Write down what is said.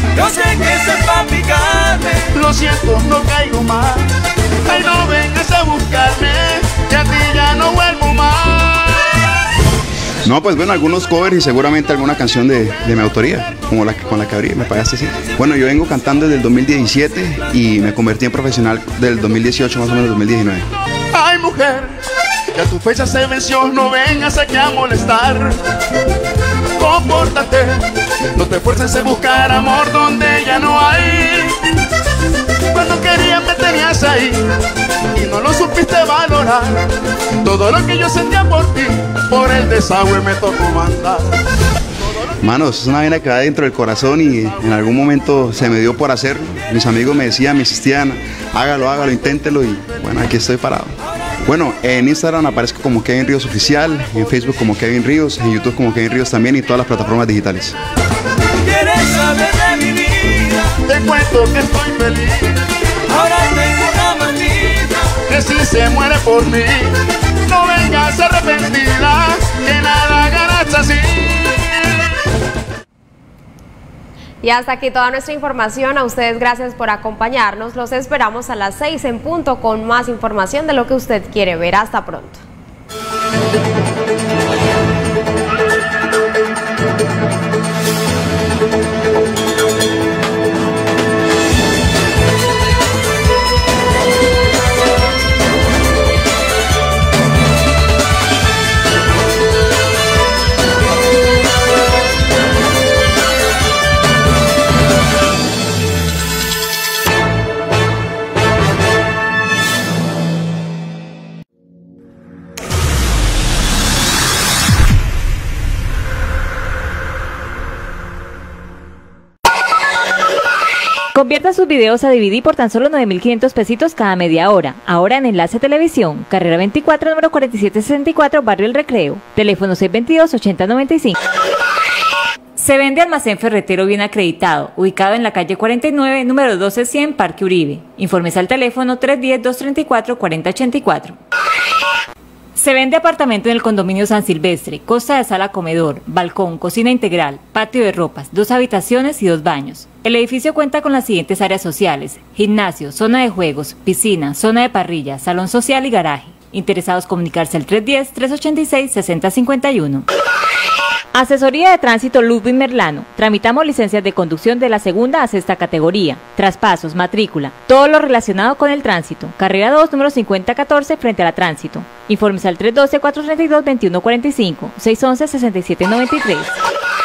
Yo sé que se va a picarme, lo siento, no caigo más. Ay, no vengas a buscarme, que a ti ya no vuelvo más. No, pues bueno, algunos covers y seguramente alguna canción de, de mi autoría, como la que- con la que abrí, me pagaste sí. Bueno, yo vengo cantando desde el 2017 y me convertí en profesional del 2018 más o menos 2019. Ay, mujer, ya tu fecha se venció, no vengas aquí a molestar. Compórtate, no te fuerces a buscar amor donde ya no hay. Cuando querías me tenías ahí y no lo supiste valorar. Todo lo que yo sentía por ti, por el desagüe me tocó mandar. Manos, es una vaina que va dentro del corazón y en algún momento se me dio por hacerlo. Mis amigos me decían, me insistían, hágalo, hágalo, inténtelo y bueno, aquí estoy parado. Bueno, en Instagram aparezco como Kevin Ríos Oficial, en Facebook como Kevin Ríos, en YouTube como Kevin Ríos también y todas las plataformas digitales. ¿Quieres saber de mi vida? Te cuento que estoy feliz. Ahora tengo una manita que si se muere por mí, no vengas arrepentida, que nada ganas así. Y hasta aquí toda nuestra información. A ustedes gracias por acompañarnos. Los esperamos a las 6 en punto con más información de lo que usted quiere ver. Hasta pronto. Sus videos a DVD por tan solo 9.500 pesitos cada media hora. Ahora en Enlace Televisión, carrera 24, número 4764, Barrio El Recreo. Teléfono 622-8095. Se vende almacén ferretero bien acreditado, ubicado en la calle 49, número 12100, Parque Uribe. Informes al teléfono 310-234-4084. Se vende apartamento en el condominio San Silvestre, costa de sala comedor, balcón, cocina integral, patio de ropas, dos habitaciones y dos baños. El edificio cuenta con las siguientes áreas sociales, gimnasio, zona de juegos, piscina, zona de parrilla, salón social y garaje. Interesados comunicarse al 310-386-6051. Asesoría de Tránsito Ludwig Merlano. Tramitamos licencias de conducción de la segunda a sexta categoría. Traspasos, matrícula, todo lo relacionado con el tránsito. Carrera 2, número 5014, frente a la tránsito. Informes al 312-432-2145, 611-6793.